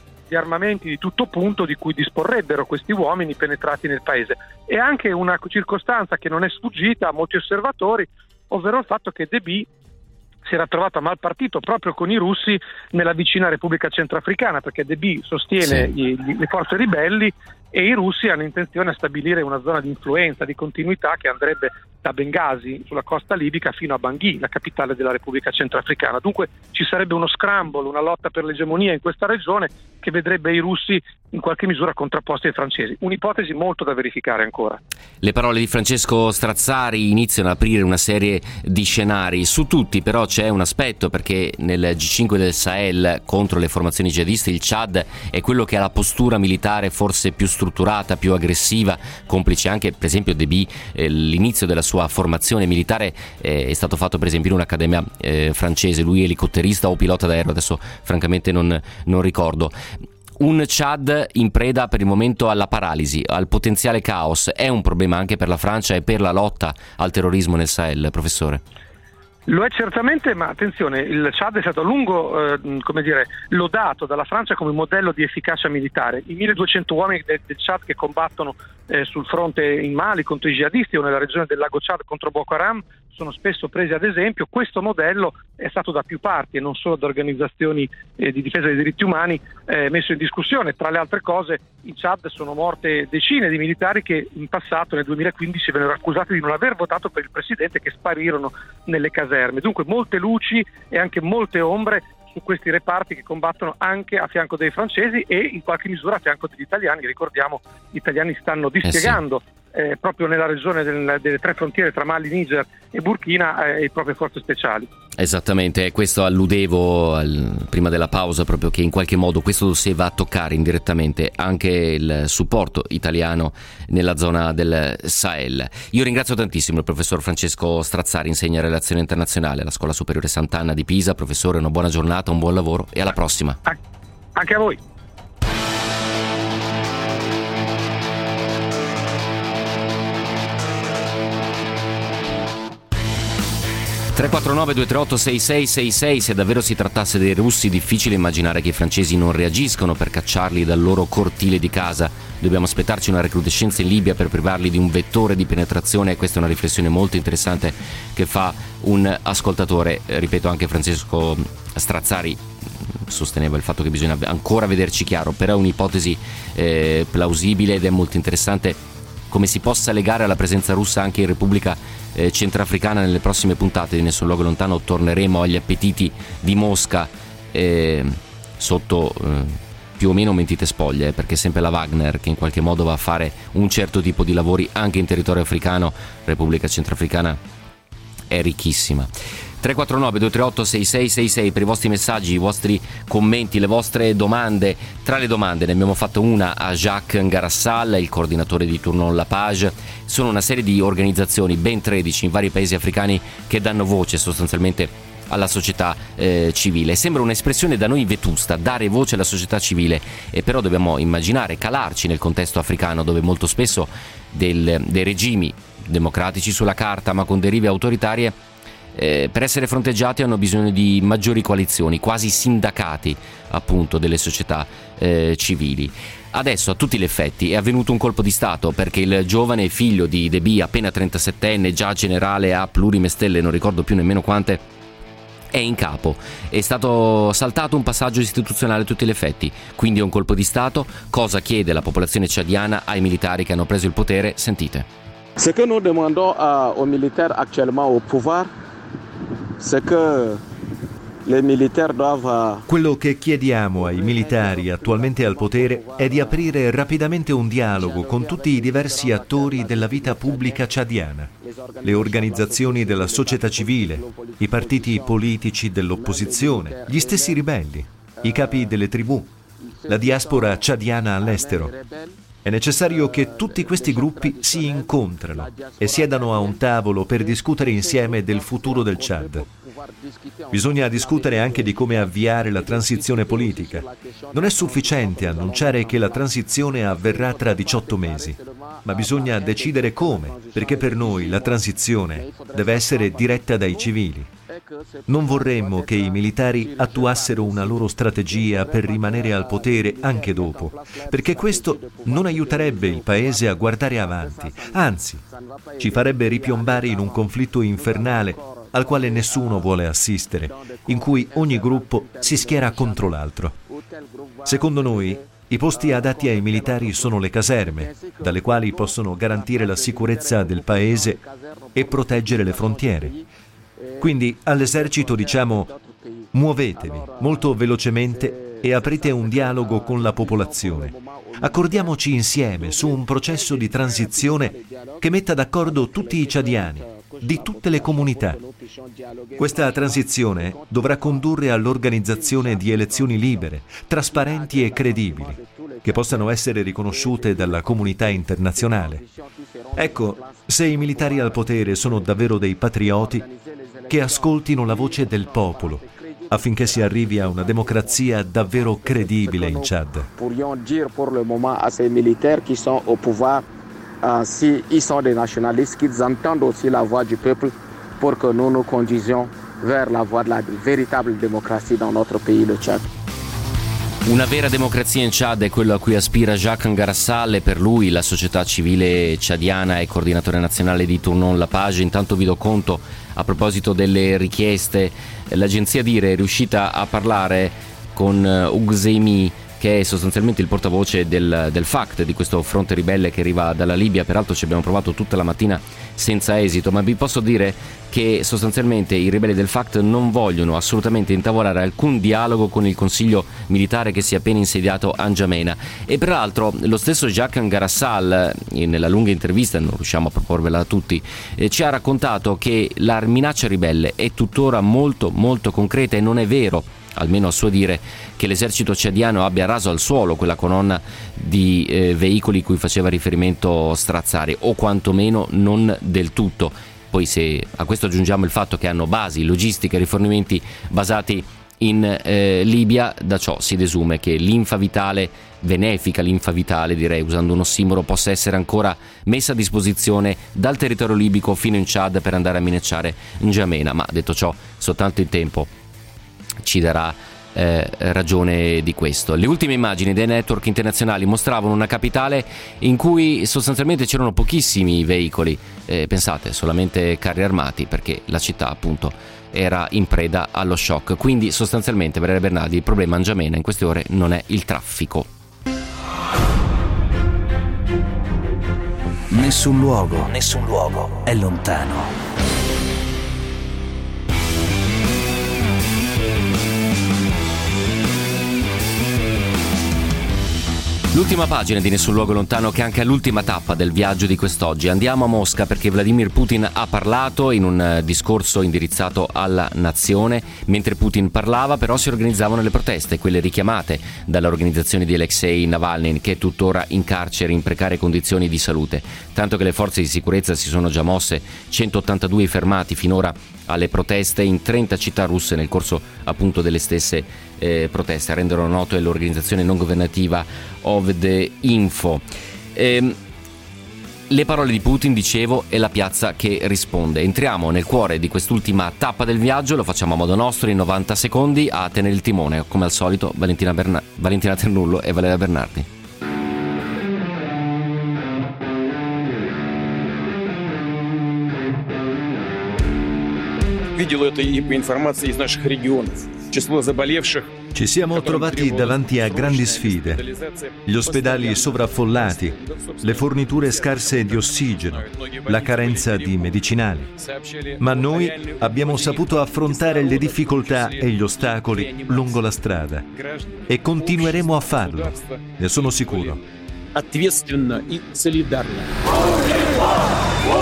gli armamenti di tutto punto di cui disporrebbero questi uomini penetrati nel paese. E anche una circostanza che non è sfuggita a molti osservatori, ovvero il fatto che Deby si era trovato a mal partito proprio con i russi nella vicina Repubblica Centrafricana, perché Deby sostiene sì. gli, le forze ribelli e i russi hanno intenzione di stabilire una zona di influenza, di continuità che andrebbe da Bengasi sulla costa libica fino a Bangui, la capitale della Repubblica Centrafricana. Dunque ci sarebbe uno scramble, una lotta per l'egemonia in questa regione che vedrebbe i russi in qualche misura contrapposti ai francesi. Un'ipotesi molto da verificare ancora. Le parole di Francesco Strazzari iniziano ad aprire una serie di scenari. Su tutti però c'è un aspetto perché nel G5 del Sahel contro le formazioni jihadiste il Chad è quello che ha la postura militare forse più strutturata, più aggressiva, complice anche per esempio Deby, eh, l'inizio della sua formazione militare eh, è stato fatto per esempio in un'accademia eh, francese, lui è elicotterista o pilota d'aereo, adesso francamente non, non ricordo. Un Chad in preda per il momento alla paralisi, al potenziale caos, è un problema anche per la Francia e per la lotta al terrorismo nel Sahel, professore? Lo è certamente, ma attenzione, il Chad è stato a lungo eh, dire, lodato dalla Francia come modello di efficacia militare. I 1200 uomini del, del Chad che combattono eh, sul fronte in Mali contro i jihadisti o nella regione del lago Chad contro Boko Haram sono spesso presi ad esempio. Questo modello è stato da più parti e non solo da organizzazioni eh, di difesa dei diritti umani eh, messo in discussione. Tra le altre cose in Chad sono morte decine di militari che in passato, nel 2015, vennero accusati di non aver votato per il presidente che sparirono nelle caserme. Dunque molte luci e anche molte ombre su questi reparti che combattono anche a fianco dei francesi e in qualche misura a fianco degli italiani. Ricordiamo, gli italiani stanno dispiegando eh sì eh, proprio nella regione del, delle tre frontiere tra Mali, Niger e Burkina eh, le proprie forze speciali. Esattamente, questo alludevo al, prima della pausa, proprio che in qualche modo questo dossier va a toccare indirettamente anche il supporto italiano nella zona del Sahel. Io ringrazio tantissimo il professor Francesco Strazzari, insegna relazione internazionale alla Scuola Superiore Sant'Anna di Pisa. Professore, una buona giornata, un buon lavoro e alla prossima. Anche a voi. 349 238 6666 se davvero si trattasse dei russi difficile immaginare che i francesi non reagiscono per cacciarli dal loro cortile di casa. Dobbiamo aspettarci una recrudescenza in Libia per privarli di un vettore di penetrazione questa è una riflessione molto interessante che fa un ascoltatore ripeto anche Francesco Strazzari sosteneva il fatto che bisogna ancora vederci chiaro però è un'ipotesi eh, plausibile ed è molto interessante come si possa legare alla presenza russa anche in Repubblica eh, centrafricana nelle prossime puntate di Nessun Luogo Lontano. Torneremo agli appetiti di Mosca eh, sotto eh, più o meno mentite spoglie eh, perché è sempre la Wagner che in qualche modo va a fare un certo tipo di lavori anche in territorio africano. Repubblica Centrafricana è ricchissima 349 238 6666 per i vostri messaggi, i vostri commenti, le vostre domande. Tra le domande ne abbiamo fatto una a Jacques Ngarassal, il coordinatore di Tournon La Page. Sono una serie di organizzazioni, ben 13 in vari paesi africani, che danno voce sostanzialmente alla società eh, civile. Sembra un'espressione da noi vetusta, dare voce alla società civile, e però dobbiamo immaginare, calarci nel contesto africano dove molto spesso del, dei regimi democratici sulla carta ma con derive autoritarie eh, per essere fronteggiati hanno bisogno di maggiori coalizioni, quasi sindacati appunto delle società eh, civili. Adesso a tutti gli effetti è avvenuto un colpo di Stato perché il giovane figlio di Deby, appena 37enne, già generale a plurime stelle, non ricordo più nemmeno quante, è in capo. È stato saltato un passaggio istituzionale a tutti gli effetti, quindi è un colpo di Stato. Cosa chiede la popolazione ciadiana ai militari che hanno preso il potere? Sentite. Ce que nous demandons aux militaires actuellement au pouvoir, c'est que Quello che chiediamo ai militari attualmente al potere è di aprire rapidamente un dialogo con tutti i diversi attori della vita pubblica ciadiana, le organizzazioni della società civile, i partiti politici dell'opposizione, gli stessi ribelli, i capi delle tribù, la diaspora ciadiana all'estero. È necessario che tutti questi gruppi si incontrano e siedano a un tavolo per discutere insieme del futuro del Chad. Bisogna discutere anche di come avviare la transizione politica. Non è sufficiente annunciare che la transizione avverrà tra 18 mesi, ma bisogna decidere come, perché per noi la transizione deve essere diretta dai civili. Non vorremmo che i militari attuassero una loro strategia per rimanere al potere anche dopo, perché questo non aiuterebbe il Paese a guardare avanti, anzi ci farebbe ripiombare in un conflitto infernale al quale nessuno vuole assistere, in cui ogni gruppo si schiera contro l'altro. Secondo noi, i posti adatti ai militari sono le caserme, dalle quali possono garantire la sicurezza del paese e proteggere le frontiere. Quindi all'esercito diciamo muovetevi molto velocemente e aprite un dialogo con la popolazione. Accordiamoci insieme su un processo di transizione che metta d'accordo tutti i ciadiani, di tutte le comunità. Questa transizione dovrà condurre all'organizzazione di elezioni libere, trasparenti e credibili, che possano essere riconosciute dalla comunità internazionale. Ecco, se i militari al potere sono davvero dei patrioti, che ascoltino la voce del popolo affinché si arrivi a una democrazia davvero credibile in Chad. Pourrions dire pour le moment à ces militaires qui sont au pouvoir euh, s'ils sont des nationalistes, qu'ils entendent aussi la voix du peuple pour que nous nous conduisions vers la voie de la véritable démocratie dans notre pays, le Tchad. Una vera democrazia in Chad è quello a cui aspira Jacques Ngarassal e per lui la società civile ciadiana è coordinatore nazionale di Tournon La Page. Intanto vi do conto a proposito delle richieste, l'agenzia Dire è riuscita a parlare con Ugzemi che è sostanzialmente il portavoce del, del FACT, di questo fronte ribelle che arriva dalla Libia. Peraltro ci abbiamo provato tutta la mattina senza esito, ma vi posso dire che sostanzialmente i ribelli del FACT non vogliono assolutamente intavolare alcun dialogo con il consiglio militare che si è appena insediato a N'Djamena. E peraltro lo stesso Jacques Ngarassal, nella lunga intervista, non riusciamo a proporvela a tutti, eh, ci ha raccontato che la minaccia ribelle è tuttora molto molto concreta e non è vero almeno a suo dire, che l'esercito ciadiano abbia raso al suolo quella colonna di eh, veicoli cui faceva riferimento Strazzari, o quantomeno non del tutto. Poi se a questo aggiungiamo il fatto che hanno basi, logistiche, rifornimenti basati in eh, Libia, da ciò si desume che l'infa vitale, benefica l'infa vitale direi usando un ossimoro, possa essere ancora messa a disposizione dal territorio libico fino in Chad per andare a minacciare N'Djamena, ma detto ciò soltanto il tempo ci darà eh, ragione di questo. Le ultime immagini dei network internazionali mostravano una capitale in cui sostanzialmente c'erano pochissimi veicoli, eh, pensate solamente carri armati perché la città appunto era in preda allo shock. Quindi sostanzialmente, Valeria Bernardi, il problema Angiamena in queste ore non è il traffico. Nessun luogo, nessun luogo è lontano L'ultima pagina di Nessun luogo lontano che è anche l'ultima tappa del viaggio di quest'oggi. Andiamo a Mosca perché Vladimir Putin ha parlato in un eh, discorso indirizzato alla nazione. Mentre Putin parlava però si organizzavano le proteste, quelle richiamate dall'organizzazione di Alexei Navalny che è tuttora in carcere in precarie condizioni di salute. Tanto che le forze di sicurezza si sono già mosse, 182 fermati finora alle proteste in 30 città russe nel corso appunto delle stesse eh, a rendono noto è l'organizzazione non governativa OVD Info. Ehm, le parole di Putin, dicevo, è la piazza che risponde. Entriamo nel cuore di quest'ultima tappa del viaggio, lo facciamo a modo nostro in 90 secondi a tenere il timone, come al solito Valentina, Berna- Valentina Ternullo e Valeria Bernardi. видел это информация из наших регионов. Ci siamo trovati davanti a grandi sfide, gli ospedali sovraffollati, le forniture scarse di ossigeno, la carenza di medicinali. Ma noi abbiamo saputo affrontare le difficoltà e gli ostacoli lungo la strada e continueremo a farlo, ne sono sicuro. ответственно e solidarna.